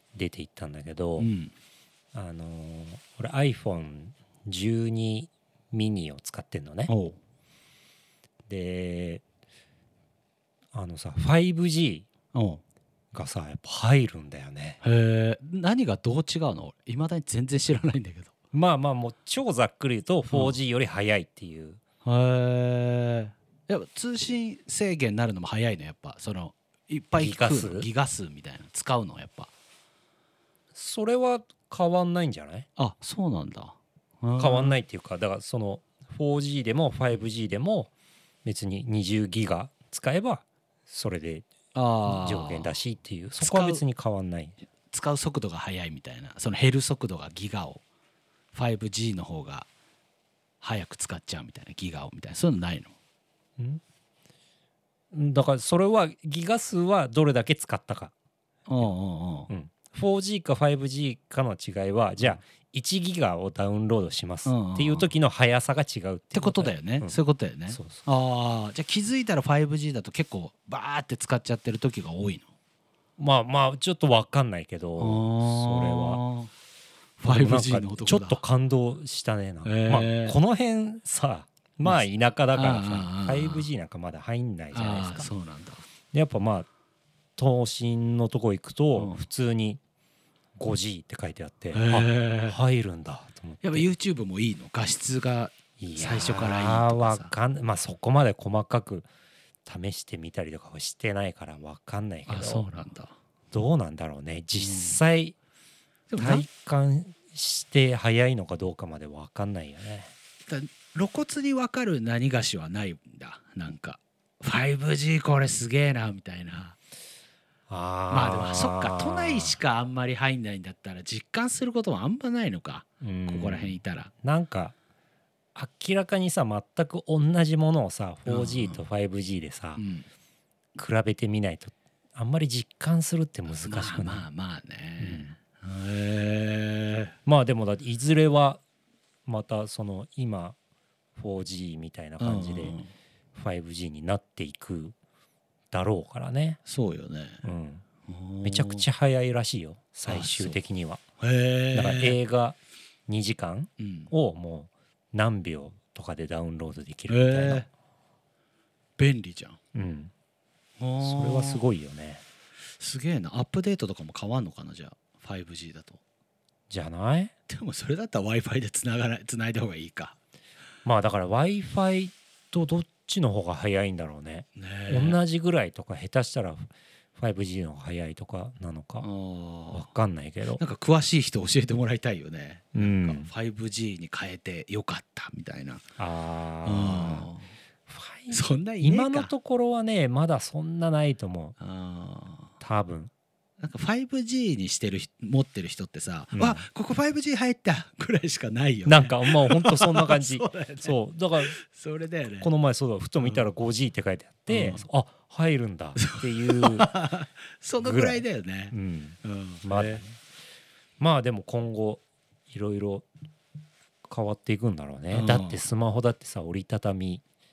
出て行ったんだけど、うん。あのー俺 iPhone12 ミニを使ってんのねおうであのさ 5G おうがさやっぱ入るんだよねへえ何がどう違うのいまだに全然知らないんだけど。まあまあもう超ざっくり言うと 4G より速いっていう、へえ。やっぱ通信制限になるのも早いのやっぱそのいっぱいギ聞くガ数のギガ数みたいな使うのやっぱ。それは変わんないんじゃないあそうなんだ。変変わんい。ないっていうかだからその 4G でも 5G でも別に20ギガ使えばそれでああ。上限だしっていうそこは別に変わんない使う速度が速いみたいなその減る速度がギガを 5G の方が早く使っちゃうみたいなギガをみたいなそういうのないのんだからそれはギガ数はどれだけ使ったか、うんうんうんうん、4G か 5G かの違いはじゃあ1ギガをダウンロードしますうんうんうんっていう時の速さが違うっっててことだよね、うんそういうことだよねそうそうああじゃあ気づいたら 5G だと結構バーって使っちゃってる時が多いまあまあちょっと分かんないけどそれはのそれは 5G のなんか男だちょっと感動したねなんか、へーまあ、この辺さまあ田舎だからあさー 5G なんかまだ入んないじゃないあであすかそうなんだでやっぱまあ都心のとこ行くうんと普通に 5G って書いてあって、へあえ入るんだと思ってやっぱ YouTube もいいの画質がいやー最初からいいとかわさかんまあそこまで細かく試してみたりとかはしてないからわかんないけあそどうなんだどうなんだろうね実際でもな体感して早いのかどうかまでわかんないよねだ露骨に分かる何がしはないんだなんか 5G これすげえなみたいなまああでもそっか都内しかあんまり入んないんだったら実感することはあんまないのか、こここら辺いたらなんか明らかにさ全く同じものをさう 4G んと 5G でさ、うん比べてみないとあんまり実感するって難しくない、まあまあまあまあね、へえでもだっていずれはまたその今 4G みたいな感じでうんうんうん 5G になっていくだろうからね、そうよねうん、めちゃくちゃ早いらしいよ最終的にはゃへえだから映画2時間うんをもう何秒とかでダウンロードできるみたいな、へえ便利じゃんうん、そそれれはすいごいよねすげえなアップデートとかも変わんのかなじゃあ 5G だとじゃないでもそれだったら w i f i でつながないつないだ方がいいかまあだから w i f i とどっちの方が早いんだろうね、ねえ同じぐらいとか下手したら 5G の方が早いとかなのかあわかんないけどーなんか詳しい人教えてもらいたいよね、うなんんか 5G に変えてよかったみたいなあーうん 5G そんないねえか今のところはねまだそんなないと思うあ多分ーなんか 5G にしてる人持ってる人ってさ、うんわここ 5G 入ったぐらいしかないよねなんかもうほんとそんな感じ そうだよねそそうだかられだよねこの前そうだふと見たら 5G って書いてあって、うんあ入るんだっていう、 そのぐらいだよねうん、うんまだねねまあでも今後いろいろ変わっていくんだろうね、うんだってスマホだってさ折りたたみ